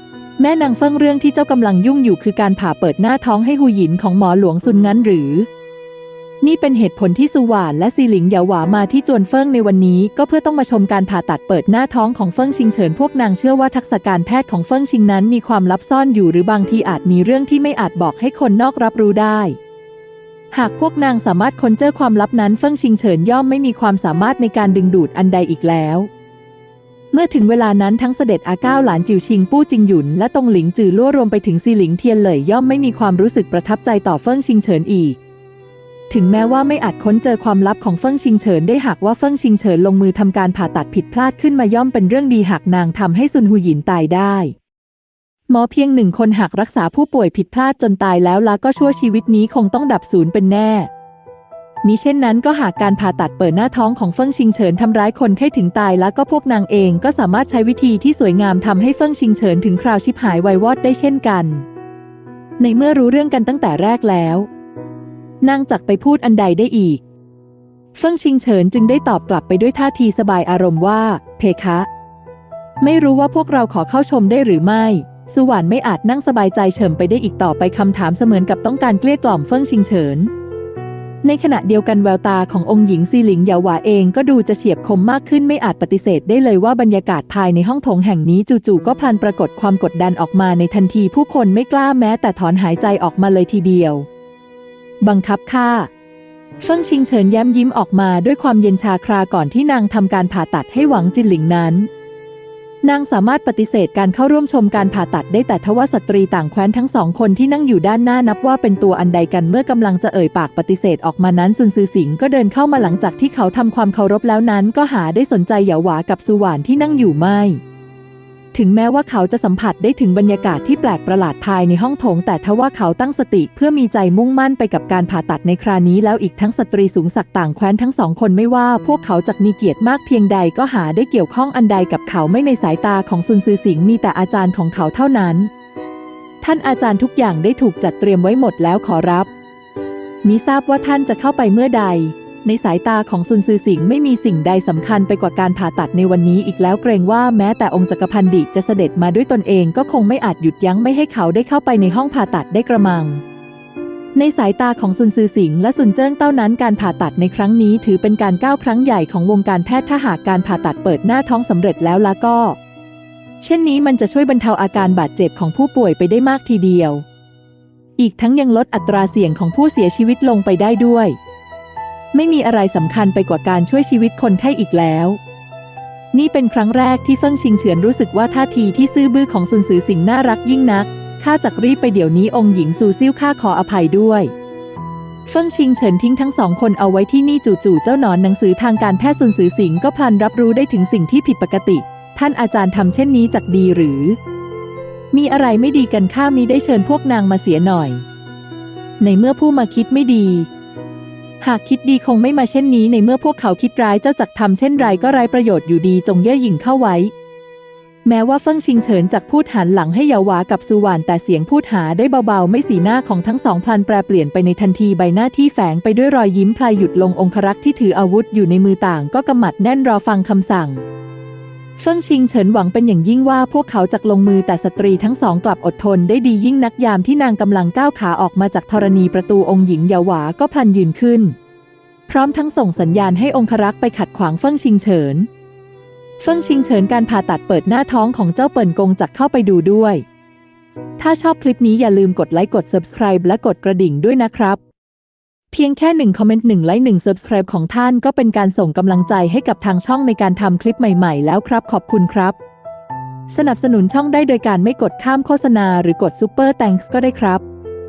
แม่นางเฟิ่งเรื่องที่เจ้ากำลังยุ่งอยู่คือการผ่าเปิดหน้าท้องให้หูหยินของหมอหลวงซุนงั้นหรือ นี่เป็นเหตุผลที่สุหวานและซีหลิงเหยาหวามาที่จวนเฟิ่งในวันนี้ ก็เพื่อต้องมาชมการผ่าตัดเปิดหน้าท้องของเฟิ่งชิงเฉินพวกนางเชื่อว่าทักษะการแพทย์ของเฟิ่งชิงนั้นมีความลับซ่อนอยู่หรือบางทีอาจมีเรื่องที่ไม่อาจบอกให้คนนอกรับรู้ได้ หากพวกนางสามารถค้นเจอความลับนั้นเฟิ่งชิงเฉินย่อมไม่มีความสามารถในการดึงดูดอันใดอีกแล้ว เมื่อถึงเวลานั้นทั้งเสด็จอาเก้าหลานจิวชิงปู้จิงหยุนและตงหลิงจือล่วรวมไปถึงซีหลิงเทียนเหลยย่อมไม่มีความรู้สึกประทับใจต่อเฟิ่งชิงเฉินอีก ถึงแม้ว่าไม่อาจค้นเจอความลับของเฟิ่งชิงเฉินได้หากว่าเฟิ่งชิงเฉินลงมือทำการผ่าตัดผิดพลาดขึ้นมาย่อมเป็นเรื่องดีหากนางทำให้ซุนหูหยินตายได้ หมอเพียงหนึ่งคนหากรักษาผู้ป่วยผิดพลาดจนตายแล้วละก็ชั่วชีวิตนี้คงต้องดับศูนย์เป็นแน่มิเช่นนั้นก็หากการผ่าตัดเปิดหน้าท้องของเฟิ่งชิงเฉินทำร้ายคนไข้ถึงตายแล้วก็พวกนางเองก็สามารถใช้วิธีที่สวยงามทำให้เฟิ่งชิงเฉินถึงคราวชิบหายไวายวอดได้เช่นกัน ในเมื่อรู้เรื่องกันตั้งแต่แรกแล้ว นางจักไปพูดอันใดได้อีก เฟิ่งชิงเฉินจึงได้ตอบกลับไปด้วยท่าทีสบายอารมณ์ว่า เพคะ ไม่รู้ว่าพวกเราขอเข้าชมได้หรือไม่ สุวรรณไม่อาจนั่งสบายใจเฉิมไปได้อีกต่อไปคำถามเสมือนกับต้องการเกลี้ยกล่อมเฟิ่งชิงเฉิน ในขณะเดียวกันแววตาขององค์หญิงซีหลิงเหยาหวาเองก็ดูจะเฉียบคมมากขึ้นไม่อาจปฏิเสธได้เลยว่าบรรยากาศภายในห้องโถงแห่งนี้จู่ๆก็พลันปรากฏความกดดันออกมาในทันทีผู้คนไม่กล้าแม้แต่ถอนหายใจออกมาเลยทีเดียว บังคับข้าเฟิ่งชิงเฉินแย้มยิ้มออกมาด้วยความเย็นชาคราก่อนที่นางทำการผ่าตัดให้หวังจินหลิงนั้น นางสามารถปฏิเสธการเข้าร่วมชมการผ่าตัดได้แต่ทว่าสตรีต่างแคว้นทั้งสองคนที่นั่งอยู่ด้านหน้านับว่าเป็นตัวอันใดกันเมื่อกำลังจะเอ่ยปากปฏิเสธออกมานั้นซุนซือสิงก็เดินเข้ามาหลังจากที่เขาทำความเคารพแล้วนั้น ก็หาได้สนใจเหยาหวากับสุหวานที่นั่งอยู่ไม่ ถึงแม้ว่าเขาจะสัมผัสได้ถึงบรรยากาศที่แปลกประหลาดภายในห้องโถง แต่ทว่าเขาตั้งสติเพื่อมีใจมุ่งมั่นไปกับการผ่าตัดในครานี้แล้วอีกทั้งสตรีสูงศักดิ์ต่างแคว้นทั้งสองคนไม่ว่า พวกเขาจะมีเกียรติมากเพียงใดก็หาได้เกี่ยวข้องอันใดกับเขาไม่ในสายตาของซุนซือสิงห์มีแต่อาจารย์ของเขาเท่านั้น ท่านอาจารย์ทุกอย่างได้ถูกจัดเตรียมไว้หมดแล้วขอรับมิทราบว่าท่านจะเข้าไปเมื่อใด ในสายตาของซุนซือสิงห์ไม่มีสิ่งใดสำคัญไปกว่าการผ่าตัดในวันนี้อีกแล้วเกรงว่าแม้แต่องค์จักรพันดิจะเสด็จมาด้วยตนเองก็คงไม่อาจหยุดยั้งไม่ให้เขาได้เข้าไปในห้องผ่าตัดได้กระมัง ในสายตาของซุนซือสิงห์และซุนเจิ้งเต้านั้นการผ่าตัดในครั้งนี้ถือเป็นการก้าวครั้งใหญ่ของวงการแพทย์ถ้าหากการผ่าตัดเปิดหน้าท้องสำเร็จแล้วละก็ เช่นนี้มันจะช่วยบรรเทาอาการบาดเจ็บของผู้ป่วยไปได้มากทีเดียว อีกทั้งยังลดอัตราเสี่ยงของผู้เสียชีวิตลงไปได้ด้วย ไม่มีอะไรสำคัญไปกว่าการช่วยชีวิตคนไข้อีกแล้ว นี่เป็นครั้งแรกที่เฟิ่งชิงเฉินรู้สึกว่าท่าทีที่ซื่อบื้อของซุนซือสิงห์น่ารักยิ่งนักข้าจักรีบไปเดี๋ยวนี้องค์หญิงซูซิ่วข้าขออภัยด้วยเฟิ่งชิงเฉินทิ้งทั้งสองคนเอาไว้ที่นี่จู่ๆเจ้าหนอนหนังสือทางการแพทย์ซุนซือสิงห์ก็พลันรับรู้ได้ถึงสิ่งที่ผิดปกติ ท่านอาจารย์ทำเช่นนี้จักดีหรือ มีอะไรไม่ดีกันข้ามีได้เชิญพวกนางมาเสียหน่อย ในเมื่อผู้มาคิดไม่ดี หากคิดดีคงไม่มาเช่นนี้ในเมื่อพวกเขาคิดร้ายเจ้าจักทำเช่นไรก็ไร้ประโยชน์อยู่ดีจงเย่อหยิ่งเข้าไว้ แม้ว่าเฟิ่งชิงเฉินจากพูดหันหลังให้เยาวากับซูหวานแต่เสียงพูดหาได้เบาๆ ไม่สีหน้าของทั้งสองพลันแปรเปลี่ยนไปในทันทีใบหน้าที่แฝงไปด้วยรอยยิ้มพลายหยุดลงองครักษ์ที่ถืออาวุธอยู่ในมือต่างก็กำมัดแน่นรอฟังคำสั่ง เฟิ่งชิงเฉินหวังเป็นอย่างยิ่งว่าพวกเขาจะลงมือแต่สตรีทั้งสองกลับอดทนได้ดียิ่งนักยามที่นางกำลังก้าวขาออกมาจากธรณีประตูองค์หญิงเยาหวาก็พลันยืนขึ้น พร้อมทั้งส่งสัญญาณให้องครักษ์ไปขัดขวางเฟิ่งชิงเฉิน เฟิ่งชิงเฉินการผ่าตัดเปิดหน้าท้องของเจ้าเปิ่นกงจักเข้าไปดูด้วย ถ้าชอบคลิปนี้อย่าลืมกดไลค์กด subscribe และกดกระดิ่งด้วยนะครับ เพียงแค่หนึ่งคอมเมนต์หนึ่งไลค์หนึ่ง subscribe ของท่านก็เป็นการส่งกำลังใจให้กับทางช่องในการทำคลิปใหม่ๆ แล้วครับขอบคุณครับ สนับสนุนช่องได้โดยการไม่กดข้ามโฆษณาหรือกด Super Thanks ก็ได้ครับ